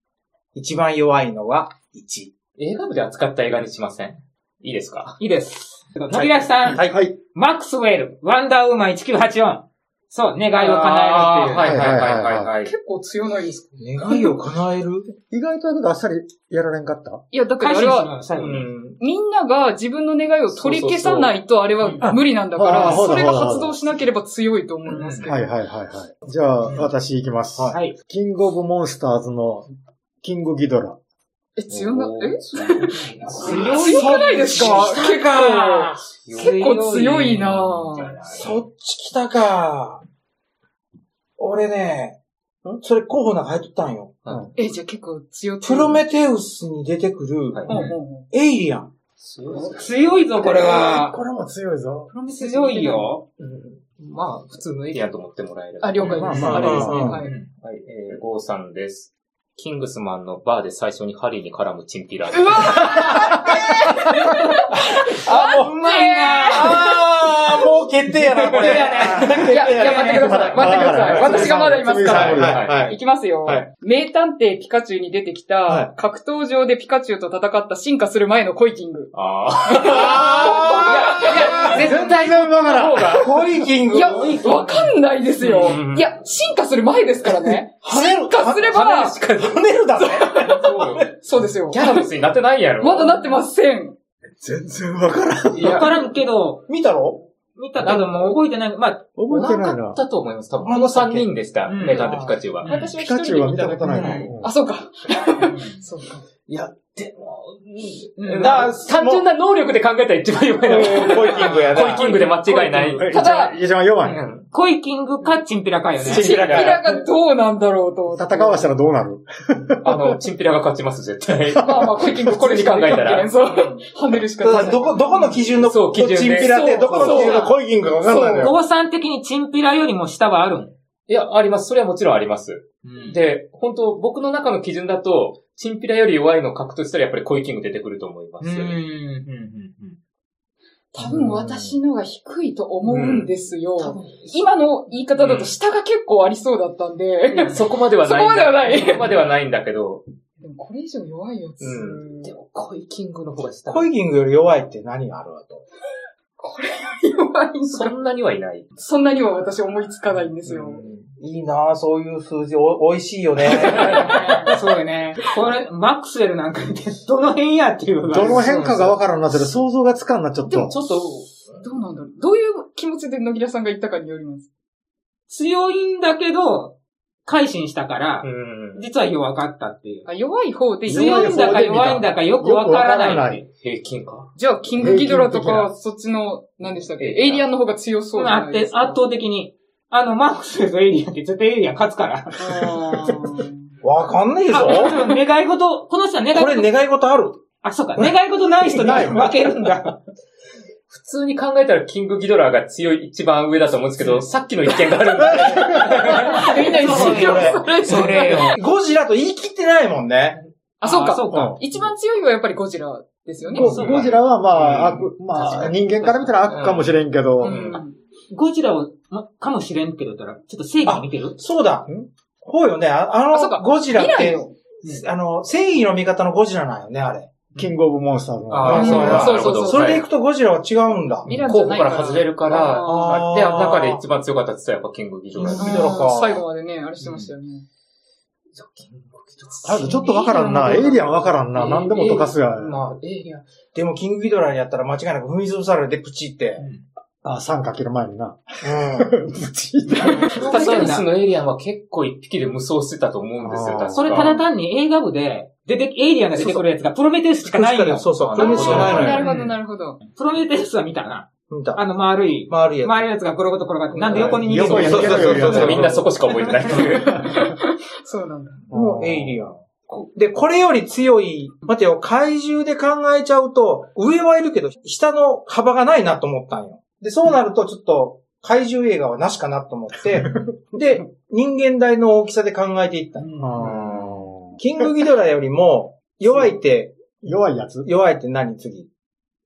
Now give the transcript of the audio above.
一番弱いのが1。映画部で扱った映画にしませんいいですか？いいです。野木らさん、はい。はい。マックスウェル、ワンダーウーマン1984。そう、願いを叶えるっていう。はいはいはいはいはい。結構強ないですか願いを叶える？意外とだけどあっさりやられんかった？いや、だから改心あれは、します最後にん。みんなが自分の願いを取り消さないとあれは無理なんだから、あそれが発動しなければ強いと思いますけど。はいはいはいはい。じゃあ、私行きます。はいはい。キングオブモンスターズのキングギドラ。え、強な、え？強強くないですか？結構、結構強いなぁ。そっち来たか。俺ね、それ候補の中入っとったんよ。え、じゃあ結構強い。プロメテウスに出てくる、はいほうほうほエイリアン。強いぞ、これは。これも強いぞ。う強い。よ。まあ、普通のエリアンと思ってもらえる。あ、了解です。まあまああれですね。まあはい。はい、えー、ゴーさんです。キングスマンのバーで最初にハリーに絡むチンピラ。うわあ、もう、うまいなあー、もう決定やな、これ。いや、いや、待ってください。待ってください。私がまだいますかはい、ら。はい、はい。いきますよはい。名探偵ピカチュウに出てきはた、格闘場でピカチュウと戦った進化する前のコイキング。ああいや、いや、全然わからん。コイキング。いや、わかんないですようん。いや、進化する前ですからね。進化すれば、跳ねるだね。あ、そうですよギ。ャラドスになってないやろ。まだなってません。全然わからん。わからんけど、見たろ見たけどもう覚えてない。まあ、覚えてないななかっ。たと思います。多分、この3人でした。うんメタンとピカチュウは。私はピカチュウは見たことないうんの。あ、そうか。そうか。いや、でも、うんだ単純な能力で考えたら一番弱いのは、コイキングやコイキングで間違いない。えただ一番弱い。うんコイキングかチンピラかよね。チンピラかピラがどうなんだろうと。戦わしたらどうなる？あの、チンピラが勝ちます、絶対。まあまあ、コイキングこれに考えたら。そう。跳ねるしかない。どこ、どこの基準のそう基準でチンピラって、どこの基準のコイキングかわかんないのよ。動産的にチンピラよりも下はあるん。いや、あります。それはもちろんあります。で、で、本当僕の中の基準だと、チンピラより弱いのを格闘したらやっぱりコイキング出てくると思います。うん、うん、うん。多分私のが低いと思うんですよ。今の言い方だと下が結構ありそうだったんで。そこまではない。そこまではないそこまではないんだけど、でもこれ以上弱いやつ。うんでもコイキングの方が下。コイキングより弱いって何があるわと。弱いんだそんなにはいない。そんなには私思いつかないんですよ。いいなぁ、そういう数字、お、美味しいよね。そうよね。これ、マックスウェルなんか見て、どの辺やっていうのがどの変化がわからんなってる想像がつかんな、ちょっと。でもちょっと、どうなんだろう。どういう気持ちで野木らさんが言ったかによります。強いんだけど、改心したから、うん。実は弱かったっていう。あ弱い方で強いんだか弱いんだかよくわからない。平均か。じゃあ、キングギドラとか、そっちの、何でしたっけ？エイリアンの方が強そうじゃあって、ないですか。圧倒的に。あの、マックスとエイリアンって絶対エイリアン勝つから。わかんないぞ。あ、願い事、この人は願いこれ事、願い事あるあ、そうか、願い事ない人に 負けるんだ。普通に考えたらキングギドラーが強い一番上だと思うんですけど、さっきの一件があるんで。みんな一そう緒それそれよ。ゴジラと言い切ってないもんね。あ、そうか。そうか。一番強いのはやっぱりゴジラですよね。ゴジラはまあ、うん悪、まあ、人間から見たら悪かもしれんけど、うんゴジラを、まかもしれんけど言ったら、ちょっと正義見てる？そうだ。ほうよね。ああの、ゴジラってあの、正義の味方のゴジラなんよね、あれ。キングオブモンスターズの。あーそうだそうそうそうそれでいくとゴジラは違うんだ。ミランじゃない候補から外れるから、あーで、中で一番強かったって言ったらやっぱキングギドラー。キングギドラかうん最後までね、あれしてましたよね。キングギドラーあちょっとわからんな。エイリアンわからんな。何でも溶かすが。まあ、エイリアン。でも、キングギドラにやったら間違いなく踏み潰されてプチって。あ、3かける前にな。うん。プチってスのエイリアンは結構一匹で無双してたと思うんですよ、それただ単に映画部で、出て、エイリアンが出てくるやつがプロメテウスしかないんよ。そうそう。あプロメしかないのよ。なるほど、なるほど。プロメテウスは見たな。見た。あの丸い、回るやつ。丸いやつがゴロゴロ転がって、なんで横に逃げるそうそうそうそうそう。みんなそこしか覚えてないっていう。そうなんだ。もうエイリアン。で、これより強い、待てよ、怪獣で考えちゃうと、上はいるけど、下の幅がないなと思ったんよ。で、そうなるとちょっと、怪獣映画はなしかなと思って、で、人間大の大きさで考えていったキングギドラよりも、弱いって、弱いやつ？弱いって何次？